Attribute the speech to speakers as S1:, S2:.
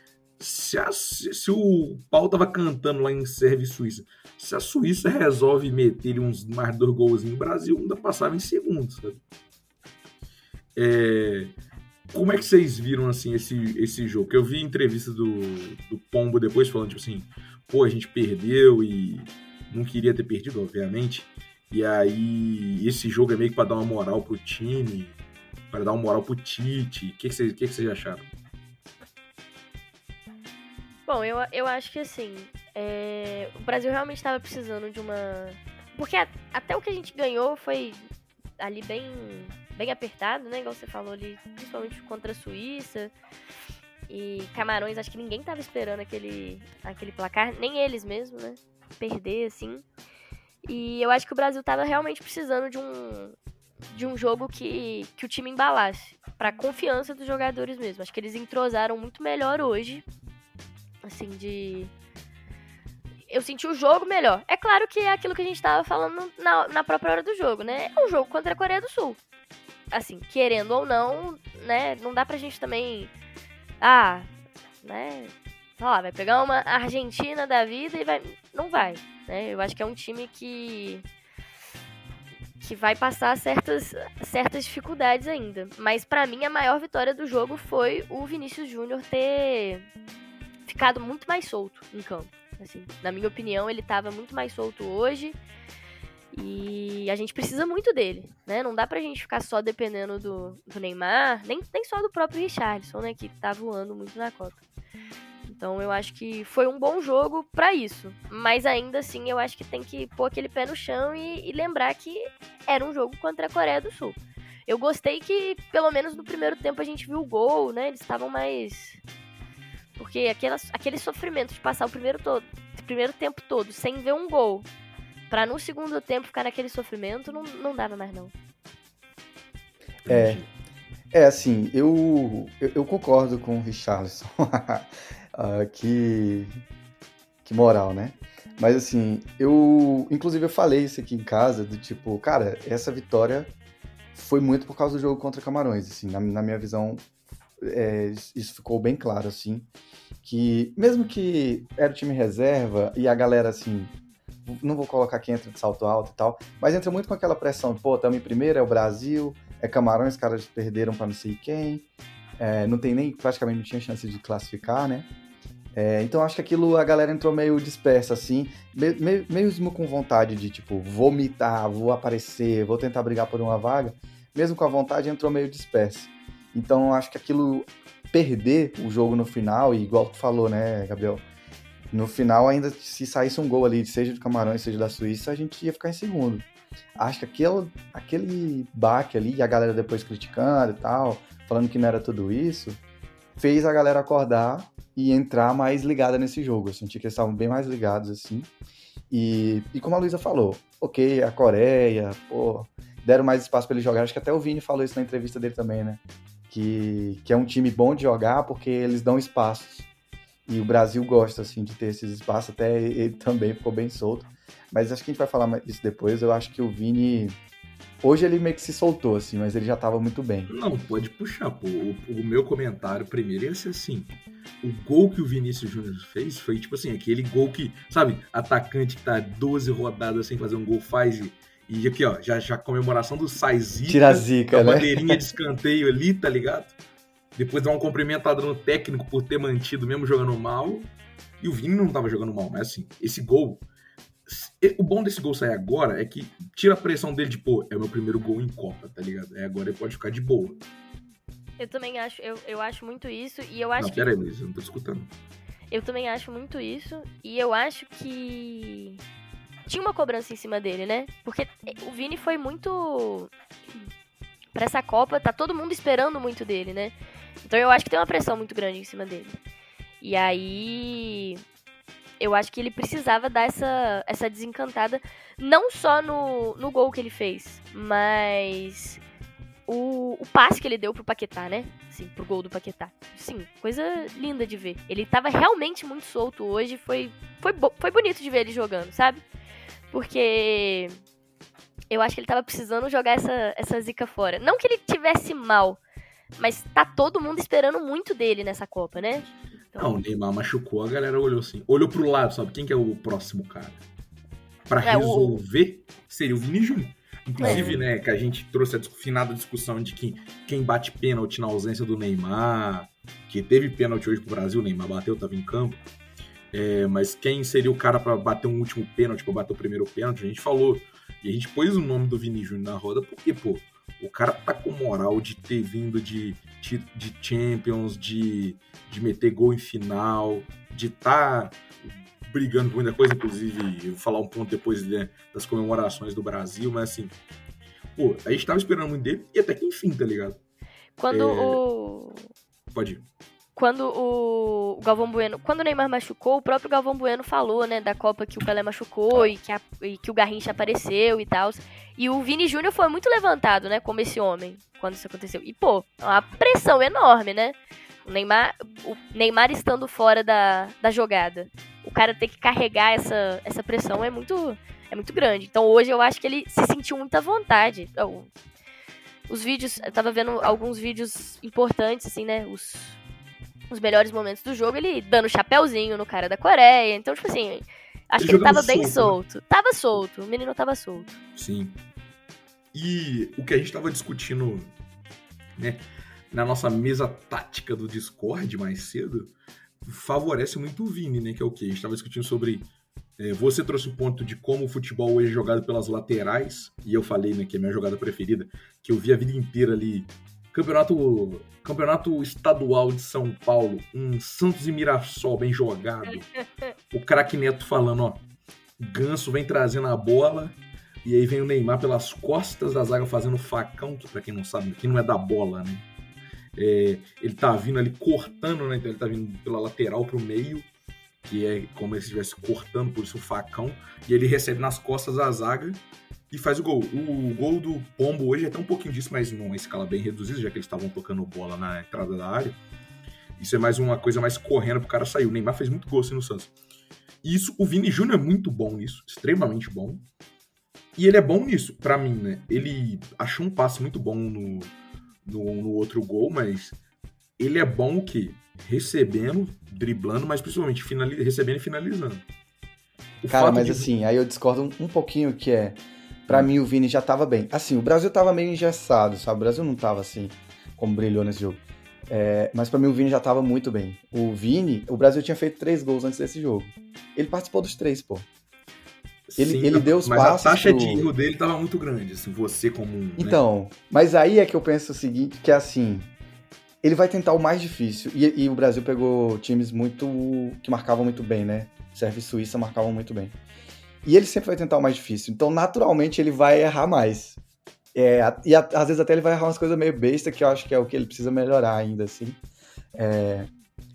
S1: se, a, se, se, o pau tava cantando lá em Sérvia e Suíça, se a Suíça resolve meter uns mais dois golzinhos, o Brasil ainda passava em segundos, sabe? É, como é que vocês viram assim esse, esse jogo? Que eu vi entrevista do, do Pombo depois falando tipo assim, pô, a gente perdeu e não queria ter perdido, obviamente. E aí esse jogo é meio que para dar uma moral pro time, para dar uma moral pro Tite. O que, que, vocês, que, que vocês acharam?
S2: Bom, eu, eu acho que assim, é... o Brasil realmente estava precisando de uma. Porque a, até o que a gente ganhou foi ali bem, bem apertado, né? Igual você falou ali, principalmente contra a Suíça. E Camarões, acho que ninguém estava esperando aquele, aquele placar, nem eles mesmo, né? Perder, assim. E eu acho que o Brasil estava realmente precisando de um, de um jogo que, que o time embalasse. para confiança dos jogadores mesmo. Acho que eles entrosaram muito melhor hoje assim, de. Eu senti o jogo melhor. É claro que é aquilo que a gente tava falando na, na própria hora do jogo, né? É um jogo contra a Coreia do Sul. Assim, querendo ou não, né? Não dá pra gente também. Ah, né? Sei lá, vai pegar uma Argentina da vida e vai. Não vai, né? Eu acho que é um time que que vai passar certas, certas dificuldades ainda. Mas para mim a maior vitória do jogo foi o Vinícius Júnior ter ficado muito mais solto em campo. Assim, na minha opinião, ele estava muito mais solto hoje. E a gente precisa muito dele, né? Não dá pra gente ficar só dependendo do, do Neymar, nem, nem só do próprio Richardson, né? Que tá voando muito na Copa. Então eu acho que foi um bom jogo para isso. Mas ainda assim, eu acho que tem que pôr aquele pé no chão e, e lembrar que era um jogo contra a Coreia do Sul. Eu gostei que, pelo menos no primeiro tempo, a gente viu o gol, né? Eles estavam mais porque aquela, aquele sofrimento de passar o primeiro, todo, primeiro tempo todo sem ver um gol, para no segundo tempo ficar naquele sofrimento, não, não dava mais não.
S3: É, é assim, eu, eu, eu concordo com o Richarlison. uh, que, que moral, né? Mas assim, eu. Inclusive eu falei isso aqui em casa, do tipo, cara, essa vitória foi muito por causa do jogo contra Camarões. Assim, na, na minha visão, é, isso ficou bem claro, assim, que mesmo que era o time reserva e a galera, assim, não vou colocar quem entra de salto alto e tal, mas entra muito com aquela pressão, pô, estamos em primeiro, é o Brasil, é Camarões, os caras perderam para não sei quem, é, não tem nem, praticamente não tinha chance de classificar, né? É, então acho que aquilo a galera entrou meio dispersa, assim, mesmo com vontade de, tipo, vomitar, vou aparecer, vou tentar brigar por uma vaga, mesmo com a vontade entrou meio dispersa. Então acho que aquilo perder o jogo no final, e igual tu falou, né, Gabriel? No final, ainda se saísse um gol ali, seja do Camarões, seja da Suíça, a gente ia ficar em segundo. Acho que aquele, aquele baque ali, e a galera depois criticando e tal, falando que não era tudo isso, fez a galera acordar e entrar mais ligada nesse jogo. Eu senti que eles estavam bem mais ligados, assim. E, e como a Luísa falou, ok, a Coreia, pô, deram mais espaço para ele jogar. Acho que até o Vini falou isso na entrevista dele também, né? Que, que é um time bom de jogar porque eles dão espaços. E o Brasil gosta, assim, de ter esses espaços, até ele também ficou bem solto. Mas acho que a gente vai falar isso depois. Eu acho que o Vini Hoje ele meio que se soltou, assim, mas ele já tava muito bem.
S1: Não, pode puxar, pô. O, o meu comentário primeiro ia ser assim: o gol que o Vinícius Júnior fez foi tipo assim, aquele gol que, sabe, atacante que tá 12 rodadas sem fazer um gol faz e, e aqui, ó, já, já comemoração do sai zica,
S3: Tira a zica,
S1: a
S3: né?
S1: bandeirinha de escanteio ali, tá ligado? Depois dá um cumprimentado no técnico por ter mantido mesmo jogando mal. E o Vini não tava jogando mal, mas assim, esse gol. O bom desse gol sair agora é que tira a pressão dele de, pô, é o meu primeiro gol em Copa, tá ligado? É, agora ele pode ficar de boa.
S2: Eu também acho, eu, eu acho muito isso, e eu acho
S1: não,
S2: que.
S1: pera aí, Luiz, eu não tô escutando.
S2: Eu também acho muito isso, e eu acho que. Tinha uma cobrança em cima dele, né? Porque o Vini foi muito. Pra essa Copa, tá todo mundo esperando muito dele, né? Então eu acho que tem uma pressão muito grande em cima dele. E aí. Eu acho que ele precisava dar essa, essa desencantada, não só no, no gol que ele fez, mas o, o passe que ele deu pro Paquetá, né? Sim, pro gol do Paquetá. Sim, coisa linda de ver. Ele tava realmente muito solto hoje, foi, foi, foi bonito de ver ele jogando, sabe? Porque eu acho que ele tava precisando jogar essa, essa zica fora. Não que ele tivesse mal, mas tá todo mundo esperando muito dele nessa Copa, né?
S1: Então... Não, o Neymar machucou, a galera olhou assim. Olhou pro lado, sabe? Quem que é o próximo cara? Pra é, resolver, o... seria o Vini Júnior. Inclusive, é. né, que a gente trouxe a finada discussão de que quem bate pênalti na ausência do Neymar, que teve pênalti hoje pro Brasil, o Neymar bateu, tava em campo. É, mas quem seria o cara para bater um último pênalti, para bater o primeiro pênalti, a gente falou. E a gente pôs o nome do Vini Júnior na roda, porque, pô, o cara tá com moral de ter vindo de, de, de Champions, de, de meter gol em final, de tá brigando por muita coisa, inclusive, vou falar um ponto depois né, das comemorações do Brasil, mas assim, pô, a gente tava esperando muito dele e até que enfim, tá ligado?
S2: Quando é... o.
S1: Pode ir.
S2: Quando o Galvão Bueno. Quando o Neymar machucou, o próprio Galvão Bueno falou, né, da Copa que o Pelé machucou e que, a, e que o Garrincha apareceu e tal. E o Vini Júnior foi muito levantado, né, como esse homem, quando isso aconteceu. E, pô, uma pressão enorme, né? O Neymar, o Neymar estando fora da, da jogada. O cara ter que carregar essa, essa pressão é muito, é muito grande. Então hoje eu acho que ele se sentiu muita vontade. Então, os vídeos, eu tava vendo alguns vídeos importantes, assim, né? Os, os melhores momentos do jogo, ele dando chapéuzinho no cara da Coreia. Então, tipo assim, acho ele que ele tava bem solto. Né? Tava solto, o menino tava solto.
S1: Sim. E o que a gente tava discutindo, né? na nossa mesa tática do Discord mais cedo, favorece muito o Vini, né? Que é o quê? A gente estava discutindo sobre. É, você trouxe o ponto de como o futebol hoje é jogado pelas laterais, e eu falei, né, que é a minha jogada preferida, que eu vi a vida inteira ali. Campeonato, campeonato estadual de São Paulo, um Santos e Mirassol bem jogado. O craque Neto falando, ó, Ganso vem trazendo a bola, e aí vem o Neymar pelas costas da zaga fazendo facão, que pra quem não sabe, que não é da bola, né? É, ele tá vindo ali cortando, né? Então ele tá vindo pela lateral pro meio, que é como se estivesse cortando, por isso o facão, e ele recebe nas costas a zaga e faz o gol. O gol do Pombo hoje é até um pouquinho disso, mas numa escala bem reduzida, já que eles estavam tocando bola na entrada da área. Isso é mais uma coisa mais correndo pro cara sair. O Neymar fez muito gol assim no Santos. E isso, o Vini Júnior é muito bom nisso, extremamente bom. E ele é bom nisso, para mim, né? Ele achou um passe muito bom no, no, no outro gol, mas ele é bom o quê? Recebendo, driblando, mas principalmente recebendo e finalizando.
S3: O Cara, mas de... assim, aí eu discordo um, um pouquinho que é. Pra hum. mim, o Vini já tava bem. Assim, o Brasil tava meio engessado, sabe? O Brasil não tava assim, como brilhou nesse jogo. É, mas para mim, o Vini já tava muito bem. O Vini, o Brasil tinha feito três gols antes desse jogo. Ele participou dos três, pô. Ele, Sim, ele deu os
S1: mas
S3: passos.
S1: Mas a taxa
S3: pro...
S1: de erro dele estava muito grande, assim, você como um. Né?
S3: Então, mas aí é que eu penso o seguinte: que é assim. Ele vai tentar o mais difícil. E, e o Brasil pegou times muito. que marcavam muito bem, né? Sérvia e Suíça marcavam muito bem. E ele sempre vai tentar o mais difícil. Então, naturalmente, ele vai errar mais. É, e a, às vezes até ele vai errar umas coisas meio besta, que eu acho que é o que ele precisa melhorar ainda, assim. É,